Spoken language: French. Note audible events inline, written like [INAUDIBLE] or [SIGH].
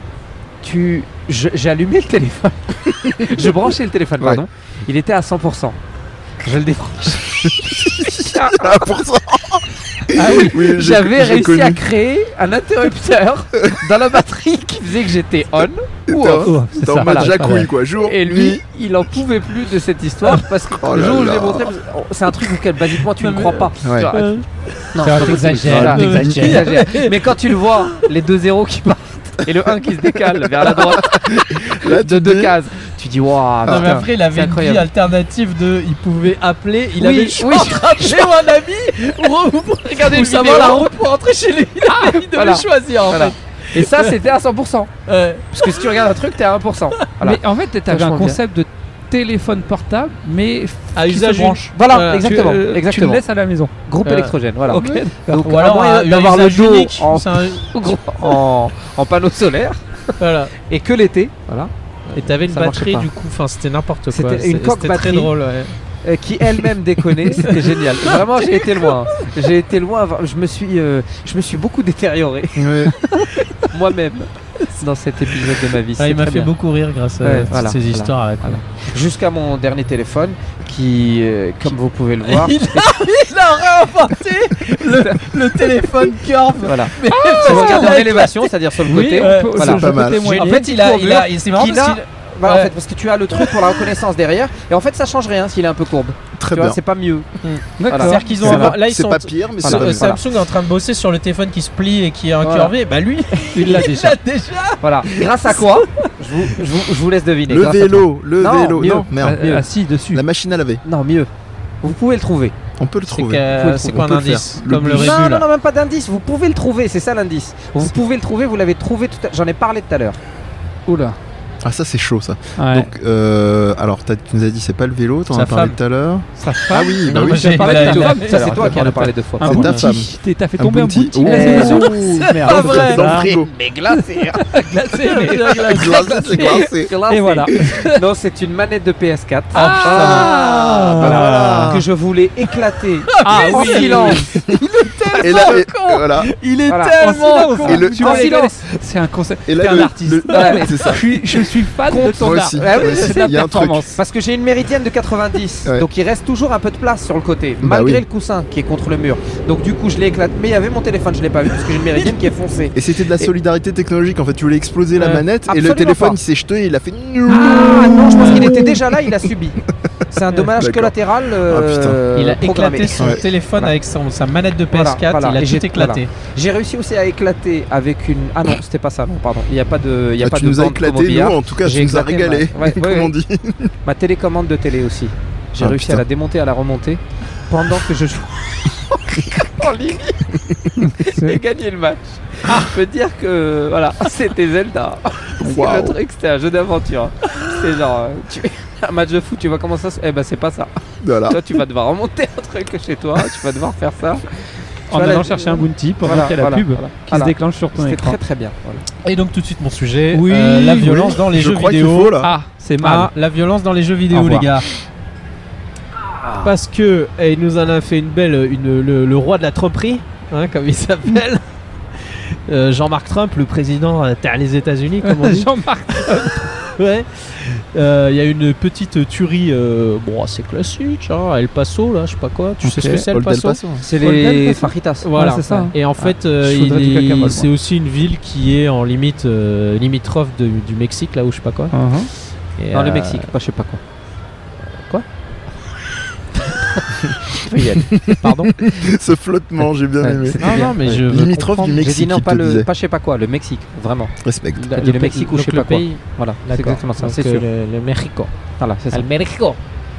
tu, je- j'ai allumé le téléphone, [LAUGHS] je branchais le téléphone, Ouais. pardon. Il était à 100%. Je le débranche. [LAUGHS] Ah, pour ça Ah oui, Oui, j'ai- J'avais j'ai réussi connu. à créer un [LAUGHS] interrupteur dans la batterie qui faisait que j'étais on ou T'as- off. T'es ça, en mode voilà, jacouille, quoi. Jour, Et lui, il en pouvait plus de cette histoire parce que Oh le là jour où je là. l'ai montré, c'est un truc auquel basiquement tu ne crois pas. Ouais. Tu vois, Euh, non, Ah, c'est pas t'exagères, possible. Voilà, t'exagères. t'exagères. Mais quand tu le vois, les deux zéros qui partent et le 1 qui se décale vers la droite de Là, Ah, tu deux dis- Ah. cases, tu dis waouh. Non, mais putain. après, il avait c'est une vie incroyable. alternative de. Il pouvait appeler, il Oui, avait le choix oui. entre appeler ou un ami ou re- ou pour regarder Ou une savoir vidéo la la route pour rentrer chez lui. Il, avait- il devait voilà. choisir en Voilà. fait. Et ça, c'était à 100%. Ouais. Parce que si tu regardes un truc, t'es à 1%. Voilà. Mais en fait, t'avais Vachement un bien. concept de téléphone portable, mais à qui se usage branche. unique. Voilà, Voilà, tu- exactement. Tu, euh, exactement. Tu le laisses à la maison. Groupe Euh, électrogène, Ah. voilà. Ah, Ok. Donc, Ou alors à moins un- d'avoir un le usage dos unique. en, C'est un- en, en panneau solaire Voilà. et que l'été, voilà, Et t'avais une Ça marchait batterie pas. du coup, enfin c'était n'importe quoi. C'était C'est- une coque C'était très batterie. drôle. ouais. euh, qui elle-même déconnait, c'était génial. Vraiment, j'ai été loin. J'ai été loin. avant- Je me suis, euh, je me suis beaucoup détérioré [LAUGHS] Ouais. moi-même dans cet épisode de ma vie. Ah, C'est il m'a très fait bien. beaucoup rire grâce à Ouais, toutes voilà, ces voilà, histoires. ouais, quoi. voilà. Jusqu'à mon dernier téléphone, qui, euh, comme vous pouvez [LAUGHS] le voir, Il a, il a réinventé le, le téléphone curve. voilà. Mais C'est parce qu'il a- l'élévation, c'est-à-dire sur le Oui, côté. on peut- ouais, voilà. je Pas peux mal. témoigner. En fait, il a, il a, et c'est marrant Qui parce n'a- qu'il- Voilà, Ouais. en fait, parce que tu as le truc pour la reconnaissance derrière, et en fait, ça change rien s'il est un peu courbe. Très tu bien. vois, c'est pas mieux. D'accord. C'est-à-dire qu'ils ont C'est inventé- pas- là ils C'est sont pas pire, mais c'est Voilà. pas euh, mal. Voilà. Samsung est en train de bosser sur le téléphone qui se plie et qui est Voilà. incurvé. Bah lui, Il l'a déjà. l'a [LAUGHS] déjà. Voilà. Grâce [LAUGHS] à quoi je vous, je, vous, je vous laisse deviner. Le Grâce à vélo, le Non, vélo. mieux. Non, merde. Euh, Ah, Assis dessus. La machine à laver. quoi Non, mieux. Vous pouvez le trouver. On peut le C'est trouver. que- Vous pouvez le c'est trouver, quoi on un peut le faire. indice Le Comme le bus. rébut Non, non, là. non, même pas d'indice. Vous pouvez le trouver, c'est ça l'indice. Vous pouvez le trouver, vous l'avez trouvé tout à... J'en ai parlé tout à l'heure. Oula. Ah, ça, c'est chaud, ça. Ouais. Donc, euh, alors, t'as- tu nous as dit c'est pas le vélo, t'en Sa as parlé femme. tout à l'heure. Ça fait Ah oui, bah Non, oui. mais j'ai- Parlez il a- de il toi. a- Ça, c'est toi qui en as parlé deux fois. un C'est ta femme. bounty. T'es- T'as fait Un tomber un bounty. bounty. Ouh. à la maison. [LAUGHS] Ah, Pas vrai. Dans le frigo. Glacé, mais- [LAUGHS] Glacé, Là, c'est glacé. Et Ah, c'est- [LAUGHS] voilà. Non, c'est une manette de PS4. Ah, Voilà. Ah. Que je voulais éclater Ah en oui. silence. Et là, et- voilà. Il est Voilà. tellement En silence. con. Et le- Tu En vois, silence. C'est un concept. Et là, T'es un le- artiste. le- Voilà, mais [LAUGHS] c'est ça. Je suis, je suis fan de ton Moi art. aussi. Ah oui, Moi aussi. c'est la Il y a un truc. performance. Parce que j'ai une méridienne de 90, Ouais. donc il reste toujours un peu de place sur le côté, Bah malgré oui. le coussin qui est contre le mur. Donc du coup, je l'éclate. Mais il y avait mon téléphone, je l'ai pas vu parce que j'ai une méridienne qui est foncée. Et c'était de la solidarité technologique. En fait, tu voulais exploser la Ouais. manette et Absolument le téléphone pas. il s'est jeté et il a fait. Ah non, je pense qu'il était déjà là, il a subi. C'est un dommage D'accord. Ah, collatéral. euh, Il a programmé. éclaté son Ouais. téléphone Voilà. avec son- sa manette de Voilà, PS4, voilà. il a Et j'ai- tout éclaté. J'ai réussi aussi à éclater avec une. Ah non, c'était pas ça, non, pardon. Il n'y a pas de. Il y a Ah, pas tu de nous as bande comme au éclaté, nous billard. en tout cas, J'ai tu nous as éclaté, régalé. ouais. Ouais, [LAUGHS] Comme ouais, on ouais. dit. Ma télécommande de télé aussi. J'ai Ah, réussi à putain. la démonter, à la remonter pendant que je jouais [LAUGHS] en ligne. J'ai gagné le match. Ah, Je peux dire que voilà, [LAUGHS] c'était Zelda. Parce que Waouh. Le truc, c'était un jeu d'aventure. C'est genre, euh, tu- un match de foot, tu vois comment ça se. Eh ben, c'est pas ça. Voilà. Toi, tu vas devoir remonter un truc chez toi, tu vas devoir faire ça. En Voilà. allant chercher un bounty pendant Voilà, qu'il y a la voilà, pub voilà. qui Voilà. se déclenche sur ton C'était écran. très très bien. voilà. Et donc tout de suite mon sujet, Oui, euh, la oui. violence dans les Je jeux crois qu'il vidéo. faut là. Ah, c'est mal. Ah, la violence dans les jeux Au vidéo, les revoir. gars. Parce que eh, il nous en a fait une belle, une, le, le roi de la tromperie, hein, comme il s'appelle. euh, Jean-Marc Trump, le président euh, terre les États-Unis, comme on dit. Jean-Marc. Ouais. Euh, Il y a une petite tuerie, euh, bon, assez classique, hein, El Paso, là, je sais pas quoi. Tu sais ce que c'est, El Old El Paso Paso. C'est Golden les Pass. fajitas. Voilà. Ouais, c'est ça. Et en fait, euh, Je il voudrais du est- guacamole, moi. c'est aussi une ville qui est en limite euh, limitrophe de- du Mexique, là où je sais pas quoi. Et, Dans le euh, Mexique, pas je sais pas quoi. [LAUGHS] [LAUGHS] Pardon. Ce flottement, j'ai bien Ouais, [LAUGHS] aimé. c'était non, bien. non, mais Ouais. je veux Limitrophe comprendre. du J'ai dit Mexique, non, il pas te le, disait. pas je sais pas quoi, le Mexique, vraiment. Respect. Le Donc, Mexique ou je donc sais le pas quoi. pays. Voilà, c'est D'accord. exactement ça, Donc, c'est euh, sûr. Le, le Mexico. Voilà, c'est ça. El Mexico.